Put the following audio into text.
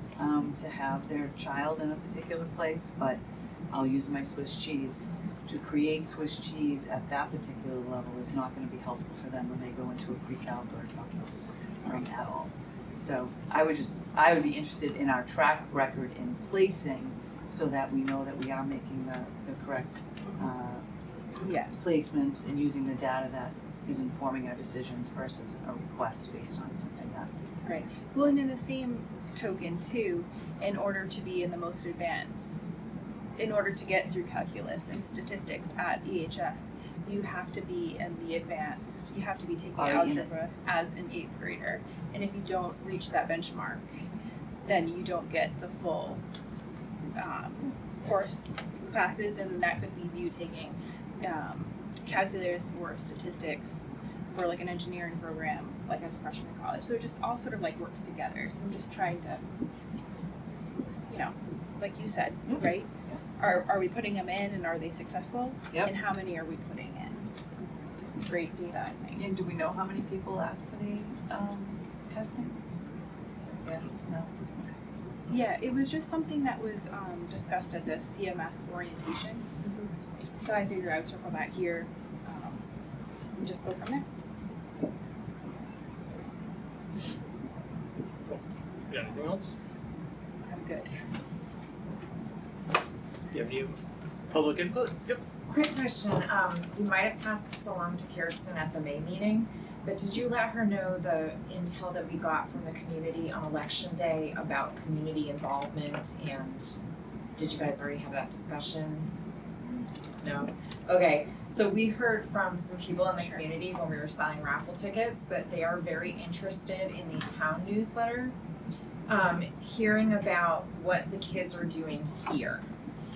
um, to have their child in a particular place, but I'll use my Swiss cheese. To create Swiss cheese at that particular level is not gonna be helpful for them when they go into a pre-calc or a calculus um, at all. So I would just, I would be interested in our track record in placing so that we know that we are making the, the correct uh, Yes. placements and using the data that is informing our decisions versus a request based on something that. Well, and in the same token, too, in order to be in the most advanced, in order to get through calculus and statistics at EHS, you have to be in the advanced, you have to be taking Already in it. algebra as an eighth grader. And if you don't reach that benchmark, then you don't get the full um, course classes, and that could leave you taking um, calculus or statistics for like an engineering program, like as a freshman in college. So it just all sort of like works together. So I'm just trying to, you know, like you said, Mhm. right? Are, are we putting them in and are they successful? Yep. And how many are we putting in? This is great data, I think. And do we know how many people ask for the um, testing? Yeah, no. Yeah, it was just something that was um, discussed at the CMS orientation. So I figured I would circle back here um, and just go from there. Yeah, anything else? I'm good. Do you have any public input? Yep. Quick question, um, you might have passed this along to Kirsten at the May meeting, but did you let her know the intel that we got from the community on election day about community involvement and did you guys already have that discussion? No? Okay, so we heard from some people in the community when we were selling raffle tickets that they are very interested in the town newsletter. Um, hearing about what the kids are doing here.